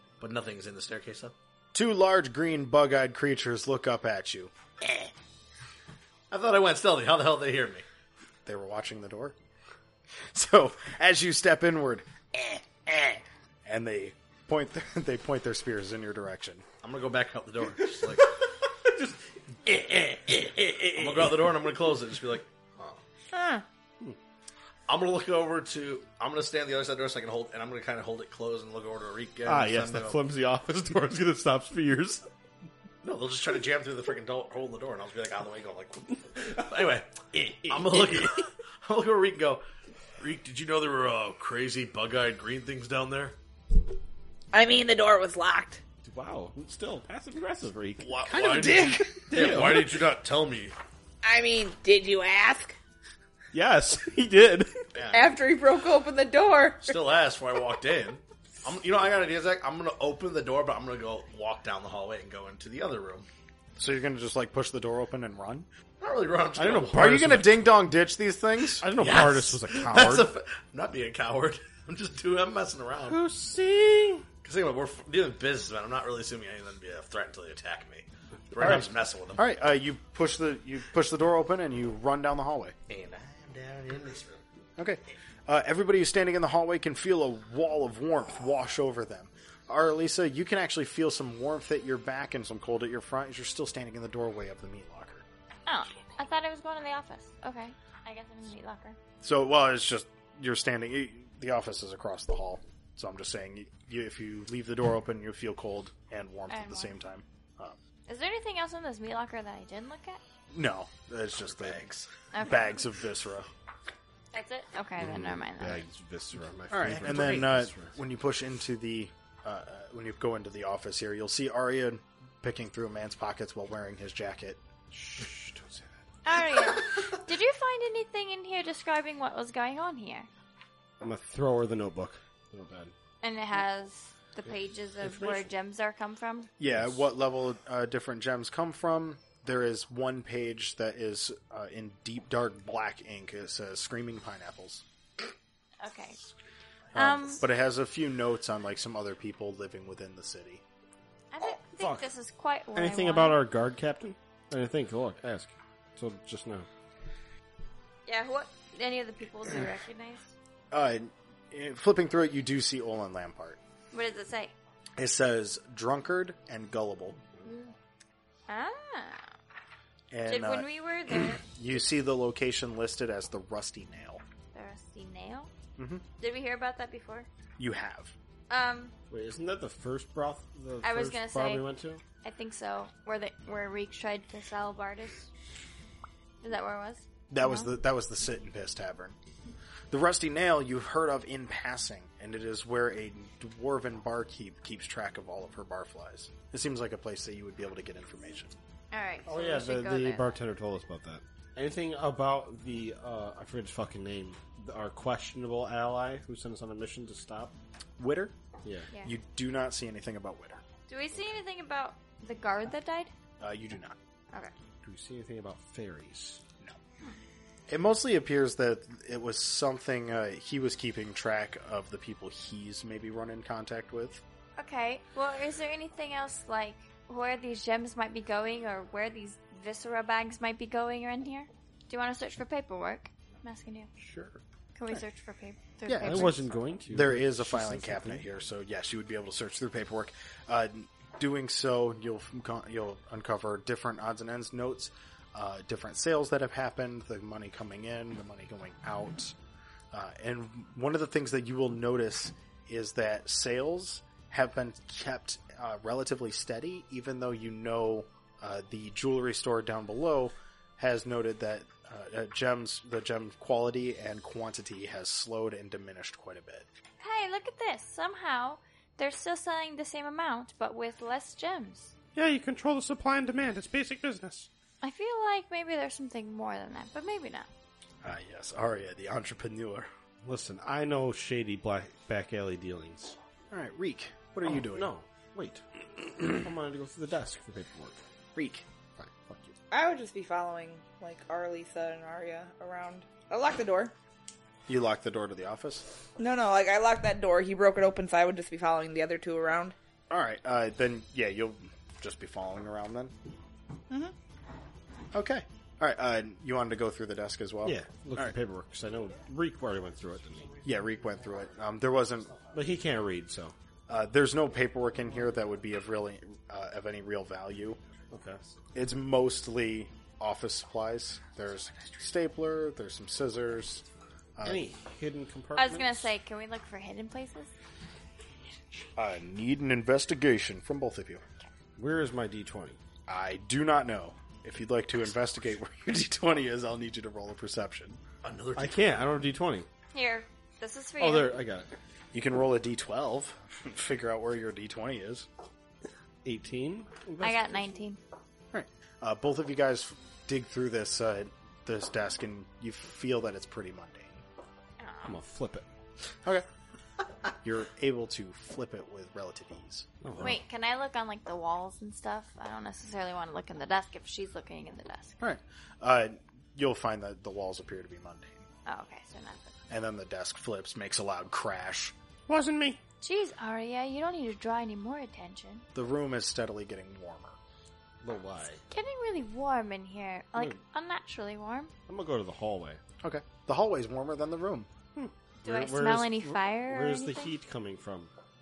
But nothing's in the staircase though. Two large green bug eyed creatures look up at you. I thought I went stealthy. How the hell did they hear me? They were watching the door. So, as you step inward, eh, eh, and they point their, they point their spears in your direction. I'm gonna go back out the door. Just like, just, eh, eh, eh, eh, eh. I'm gonna go out the door and I'm gonna close it. Just be like, oh. Hmm. I'm gonna look over to. I'm gonna stand on the other side of the door so I can hold, and I'm gonna kind of hold it closed and look over to Rika. Ah, and yes, send that them- flimsy office door is going to stop spears. No, they'll just try to jam through the freaking door, hole in the door, and I'll just be like out of the way, going like. But anyway, I'm gonna look. I'm gonna look over Reek and go. Reek, did you know there were uh, crazy bug-eyed green things down there? I mean, the door was locked. Wow, still passive aggressive, Reek. Why, kind of a dick. yeah, why did you not tell me? I mean, did you ask? Yes, he did. After he broke open the door. Still asked when I walked in. I'm, you know, I got an idea, Zach. I'm gonna open the door, but I'm gonna go walk down the hallway and go into the other room. So you're gonna just like push the door open and run? Not really wrong. I don't know. Are you Bardas gonna was ding dong ditch these things? a- I don't know. Yes. Bardas was a That's coward. a, fa- I'm not being a coward. I'm just doing. I'm messing around. Because anyway, we're f- dealing with businessmen. I'm not really assuming anyone would be a threat until they attack me. Right now, I'm just messing with them. All right, uh, you push the you push the door open and you run down the hallway. And I'm down in this room. Okay, uh, everybody who's standing in the hallway can feel a wall of warmth wash over them. Arlisa, you can actually feel some warmth at your back and some cold at your front as you're still standing in the doorway of the meat locker. Oh, I thought I was going to the office. Okay, I guess I'm in the meat locker. So, well, it's just you're standing. You, the office is across the hall, so I'm just saying you, you, if you leave the door open, you feel cold and warmth at And the same time. Uh, Is there anything else in this meat locker that I didn't look at? no, it's just the Bags. Okay. bags of viscera. That's it. Okay, then never mind. That. Bags, viscera, my All right, favorite. and then uh, when you push into the uh, uh, when you go into the office here, you'll see Arya picking through a man's pockets while wearing his jacket. Shh, don't say that. Aria, did you find anything in here describing what was going on here? I'm gonna throw her the notebook. Real bad. And it has the pages of where gems are come from. Yeah, what level uh, different gems come from? There is one page that is uh, in deep dark black ink. It says "Screaming Pineapples," Okay. um, Um, but it has a few notes on like some other people living within the city. I don't think Oh, fuck. this is quite what Anything I about want. our guard captain? Anything? Look, ask. So just now. Yeah, what? Any of the people do you recognize? Uh, eh, flipping through it, you do see Olin Lampart. What does it say? It says "drunkard" and "gullible," Ah. and Did, uh, when we were there, you see the location listed as the Rusty Nail. the rusty nail. Mm-hmm. Mhm. Did we hear about that before? You have. Um, Wait, isn't that the first broth? The I was first gonna bar say- we went to. I think so. Where the where Reek tried to sell Bardis. Is that where it was? That was the that was the sit and piss tavern. The rusty nail you've heard of in passing, and it is where a dwarven barkeep keeps track of all of her barflies. It seems like a place that you would be able to get information. All right. Oh so we yeah, the, should go the then. bartender told us about that. Anything about the uh, I forget his fucking name, the, our questionable ally who sent us on a mission to stop? Witter, Yeah, Yeah. you do not see anything about Witter. Do we see anything about the guard that died? Uh, you do not. Okay. Do we see anything about fairies? It mostly appears that it was something uh, he was keeping track of the people he's maybe run in contact with. Okay. Well, is there anything else like where these gems might be going, or where these viscera bags might be going, or in here? Do you want to search for paperwork? I'm asking you. Sure. Can we search for paper? Yeah, I paperwork? wasn't going to. There is a She filing said something. cabinet here, so yes, you would be able to search through paperwork. Uh, doing so, you'll you'll uncover different odds and ends notes, uh, different sales that have happened, the money coming in, the money going out, uh, and one of the things that you will notice is that sales have been kept uh, relatively steady, even though you know uh, the jewelry store down below has noted that. Uh, uh, gems, the gem quality and quantity has slowed and diminished quite a bit. Hey, look at this. Somehow they're still selling the same amount, but with less gems. Yeah, you control the supply and demand. It's basic business. I feel like maybe there's something more than that, but maybe not. Ah, yes, Arya, the entrepreneur. Listen, I know shady black back alley dealings. Oh, All right, Reek, what are you doing? No, wait. I wanted to go through the desk for paperwork. Reek. Fine, fuck you. I would just be following like Arlisa and Arya around. I locked the door. You locked the door to the office. No, no, like I locked that door. He broke it open, so I would just be following the other two around. All right, uh, then yeah, you'll just be following around then. Mm-hmm. Okay. All right. Uh, you wanted to go through the desk as well. Yeah, look All for right. paperwork because I know Reek already went through it, didn't he? Yeah, Reek went through it. Um, there wasn't. But he can't read, so Uh, there's no paperwork in here that would be of really uh, of any real value. okay. It's mostly office supplies. There's stapler. There's some scissors. Any hidden I compartments? was gonna say, can we look for hidden places? I need an investigation from both of you. where is my D twenty? I do not know. If you'd like to investigate where your d20 is, I'll need you to roll a perception. Another I can't. I don't have D twenty. Here, this is for you. Oh, there. I got it. You can roll a d12, and figure out where your d20 is. Eighteen. I got 19. Right. Uh, both of you guys dig through this uh, this desk, and you feel that it's pretty mundane. I'm gonna flip it. Okay. You're able to flip it with relative ease. Oh, Wait, can I look on like the walls and stuff? I don't necessarily want to look in the desk if she's looking in the desk. All right. Uh, you'll find that the walls appear to be mundane, Oh, okay, so nothing. and then the desk flips, makes a loud crash. Wasn't me. Jeez, Arya, you don't need to draw any more attention. The room is steadily getting warmer. The lie. Getting really warm in here, like Hmm. unnaturally warm. I'm gonna go to the hallway. Okay. The hallway's warmer than the room. Do I smell is- any where- fire? or Where's the anything? heat coming from?